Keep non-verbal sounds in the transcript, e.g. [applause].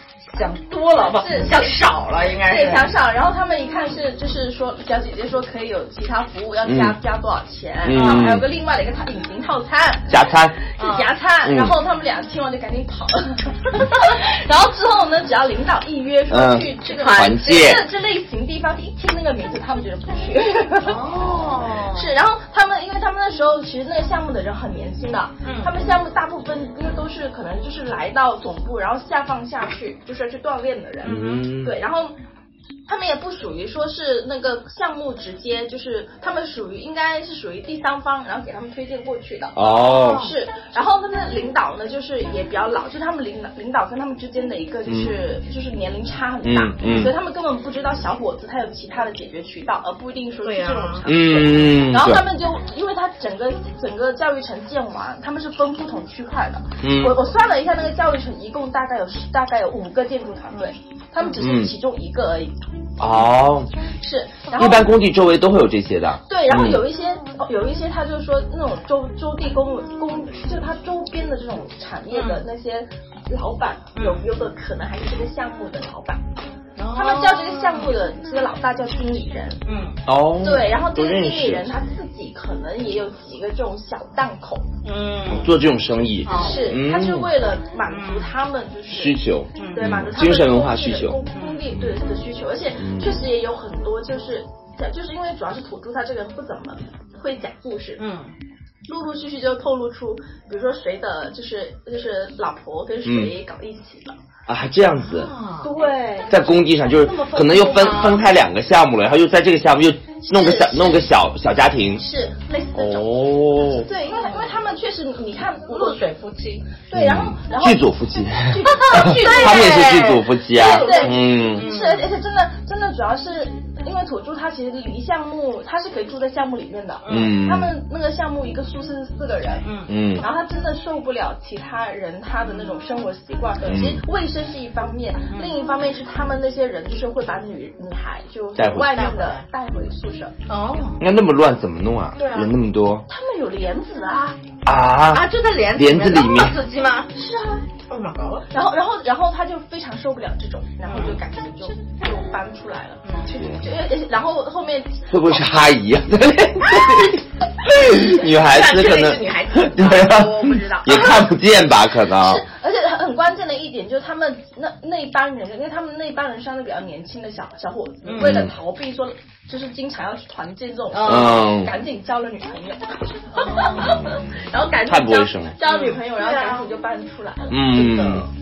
想多了吧？是想少了应该对，想是。少，然后他们一看是就是说小姐姐说可以有其他服务要加、嗯加多少钱，嗯然后还有个另外的一个套隐形套餐。加餐。是夹餐，嗯然后他们俩听完就赶紧跑 [laughs] 了。然后之后呢，只要领导一约说嗯去这个团建这这类型地方，一听那个名字，他们觉得不去。哦 [laughs] 是，然后他们，因为他们那时候其实那个项目的人很年轻的，嗯他们项目大部分因为都是可能就是来到总部，然后下放下去，就是去锻炼的人，嗯对，然后。他们也不属于说是那个项目直接，就是他们属于应该是属于第三方，然后给他们推荐过去的。哦，是，然后他们的领导呢，就是也比较老，就是他们领导领导跟他们之间的一个就是、就是年龄差很大，嗯嗯嗯所以他们根本不知道小伙子他有其他的解决渠道，而不一定说是对啊这种场所。嗯，然后对他们就，因为他整个整个教育城建完，他们是分不同区块的。嗯我我算了一下，那个教育城一共大概有十，大概有五个建筑团队，他们只嗯是其中一个而已。哦，是，然后一般工地周围都会有这些的。对，然后嗯有一些、哦有一些，他就是说那种周周地公公，就是他周边的这种产业的嗯那些老板，嗯有有的可能还是这个项目的老板，他哦他们叫这个项目，的这个老大叫经理人。嗯哦，对，然后都这个经认理人识，他自己可能也有几个这种小档口，嗯，做这种生意哦是，嗯他是为了满足他们就是需求。对，嗯满足他们精神文化需求工地的工地对的需求，而且嗯确实也有很多就是，就是因为主要是土著他这个人不怎么会讲故事，嗯陆陆续续就透露出，比如说谁的就是就是老婆跟谁嗯搞一起了，啊，这样子。啊，对在工地上，就是可能又分那么丰富吗分开两个项目了，然后又在这个项目又弄个小弄个小小家庭。是类似这种。哦，对，因为因为他们确实，你看落落水夫妻，对，然后然后剧组夫妻，剧组剧组他们也是剧组夫妻啊对对。嗯，是，而且而且真的真的主要是因为土著他其实离项目他是可以住在项目里面的，嗯他们那个项目一个宿舍是四个人，嗯嗯然后他真的受不了其他人他的那种生活习惯，嗯其实卫生是一方面，另一方面是他们那些人就是会把女女孩就带回外面的带回宿舍，哦那那么乱怎么弄啊？对啊人那么多他们有帘子啊，啊，啊，就在帘帘子里面那么刺激吗？是啊， Oh my god！然后然后然后他就非常受不了这种，然后就赶紧就就搬出来了，嗯就就就然后后面会不会是阿姨啊？女孩子可这里能是女孩子 [laughs] 对啊，我不知道也看不见吧？可能是，而且很很关键的一点就是他们那那一帮人，因为他们那一帮人相对比较年轻的小小伙子，嗯为了逃避说就是经常要去团建这种事，嗯赶紧交了女朋友，然后赶紧太不交卫生了交了女朋友，嗯然后对啊赶紧就搬出来了。嗯，